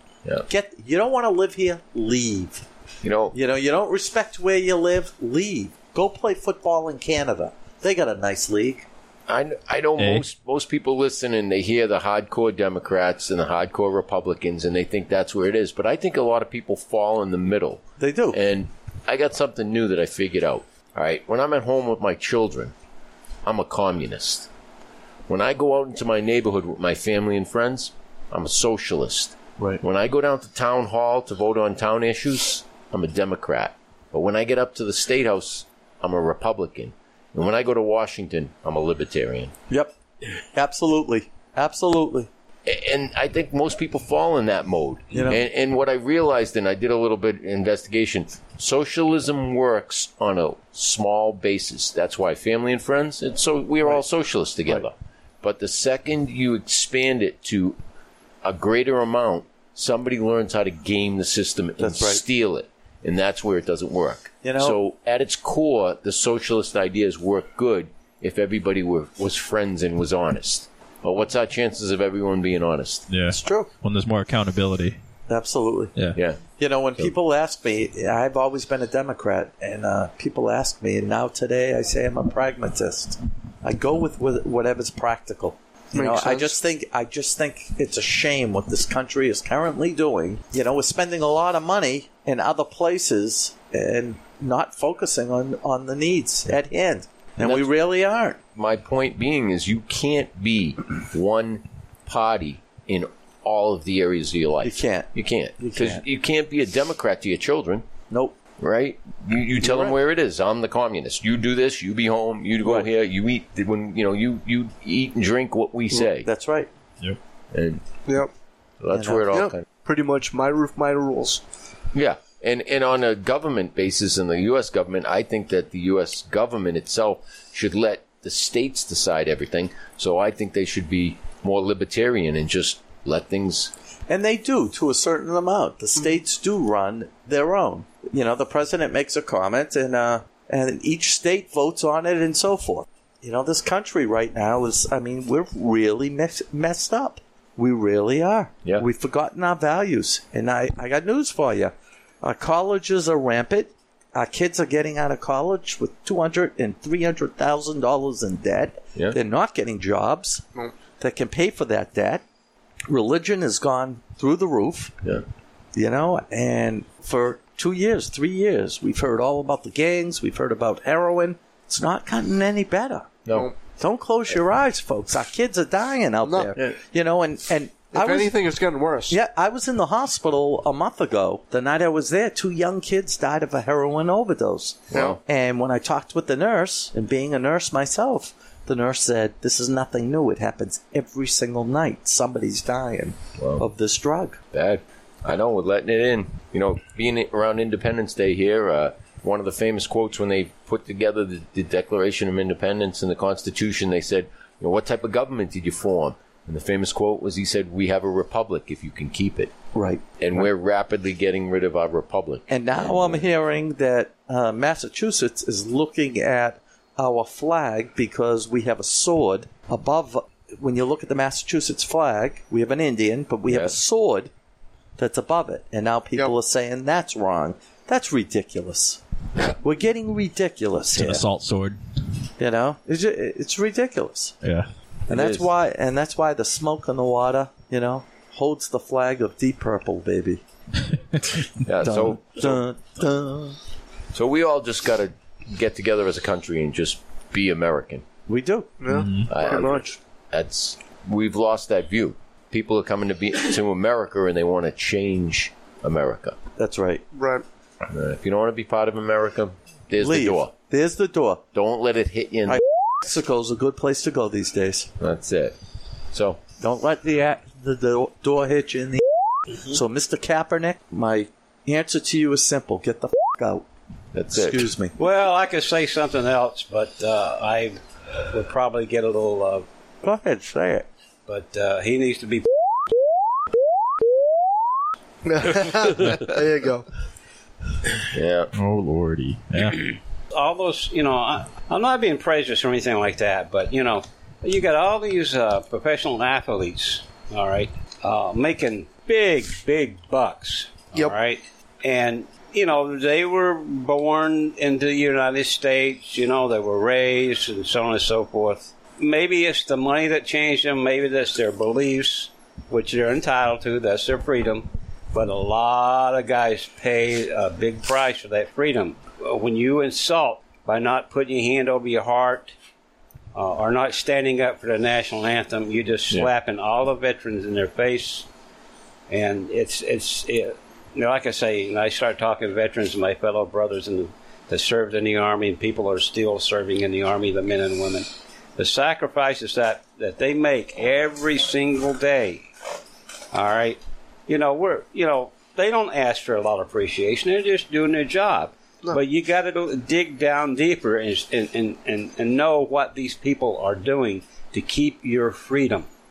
Get you don't want to live here, leave. You know, you know, you don't respect where you live, leave. Go play football in Canada. They got a nice league. I, I know most most people listen and they hear the hardcore Democrats and the hardcore Republicans and they think that's where it is. But I think a lot of people fall in the middle. They do. And I got something new that I figured out. All right, when I'm at home with my children, I'm a communist. When I go out into my neighborhood with my family and friends, I'm a socialist. Right. When I go down to town hall to vote on town issues, I'm a Democrat. But when I get up to the state house, I'm a Republican. And when I go to Washington, I'm a libertarian. Yep. Absolutely. Absolutely. And I think most people fall in that mode. You know? And, and what I realized, and I did a little bit of investigation, socialism works on a small basis. That's why family and friends, and so we are all socialists together. But the second you expand it to a greater amount, somebody learns how to game the system and That's right. steal it. And that's where it doesn't work. You know- so at its core, the socialist ideas work good if everybody were, was friends and was honest. But what's our chances of everyone being honest? Yeah. It's true. When there's more accountability. Absolutely. Yeah. Yeah. You know, when people ask me, I've always been a Democrat, and uh, people ask me, and now today I say I'm a pragmatist. I go with with whatever's practical. You know, Makes I sense. just think I just think it's a shame what this country is currently doing. You know, we're spending a lot of money in other places and not focusing on on the needs at hand, and we really aren't. My point being is you can't be one party in all of the areas of your life. You can't. You can't. Because can't. you can't be a Democrat to your children. Nope. Right? You, you tell them where it is. I'm the communist. You do this. You be home. You go here. You eat when you know you you eat and drink what we say. That's right. Yep. And Yep. that's where it all Yep. kind of Pretty much my roof, my rules. yeah, and and on a government basis in the U.S. government, I think that the U.S. government itself should let the states decide everything. So I think they should be more libertarian and just let things. And they do to a certain amount. The states do run their own. You know, the president makes a comment, and uh, and each state votes on it, and so forth. You know, this country right now is. I mean, we're really mess- messed up. We really are. Yeah. We've forgotten our values, and I I got news for you. Our colleges are rampant. Our kids are getting out of college with two hundred and three hundred thousand dollars in debt. Yeah. They're not getting jobs that can pay for that debt religion has gone through the roof. Yeah. You know, and for two years, three years, we've heard all about the gangs, we've heard about heroin. It's not gotten any better. No. Don't close your eyes, folks. Our kids are dying out No. there. You know, and and If anything, it's gotten worse. Yeah, I was in the hospital a month ago. The night I was there, two young kids died of a heroin overdose. Wow. And when I talked with the nurse, and being a nurse myself, the nurse said, "This is nothing new. It happens every single night. Somebody's dying of this drug." Bad. I know we're letting it in. You know, being around Independence Day here, uh, one of the famous quotes when they put together the, the Declaration of Independence and the Constitution, they said, you know, what type of government did you form? And the famous quote was, he said, we have a republic if you can keep it. Right. And we're rapidly getting rid of our republic. And now I'm hearing that uh, Massachusetts is looking at our flag because we have a sword above. When you look at the Massachusetts flag, we have an Indian, but we have a sword that's above it. And now people are saying that's wrong. That's ridiculous. We're getting ridiculous. It's an here. assault sword. You know, it's, ju- it's ridiculous. Yeah. And that's why. And that's why the smoke on the water, you know, holds the flag of Deep Purple, baby. Yeah, so, dun, dun. so we all just got to get together as a country and just be American. We do. Yeah. I- Pretty much. That's we've lost that view. People are coming to be to America and they want to change America. That's right. Right. if you don't want to be part of America, there's Leave. the door. There's the door. Don't let it hit you in. I- the Mexico's a good place to go these days. That's it. So don't let the a- the, the door hit you in the. So, Mr. Kaepernick, my answer to you is simple: get the f- out. That's it. Excuse me. Well, I could say something else, but uh, I would probably get a little. Uh, Go ahead, say it. But uh, he needs to be. there you go. Yeah. Oh lordy. Yeah. all those, you know, I, I'm not being prejudiced or anything like that, but you know, you got all these uh, professional athletes, all right, uh, making big, big bucks, all right, and you know they were born into the United States, you know, they were raised and so on and so forth. Maybe it's the money that changed them. Maybe that's their beliefs, which they're entitled to. That's their freedom. But a lot of guys pay a big price Uh, for that freedom. When you insult by not putting your hand over your heart, uh, are not standing up for the national anthem. You're just Yeah. slapping all the veterans in their face, and it's it's it, you know, like I say, and I start talking to veterans, my fellow brothers, and that served in the army, and people are still serving in the army, the men and women. The sacrifices that that they make every single day. All right, you know we're you know they don't ask for a lot of appreciation. They're just doing their job. But you got to dig down deeper and, and- and, and, and know what these people are doing to keep your freedom.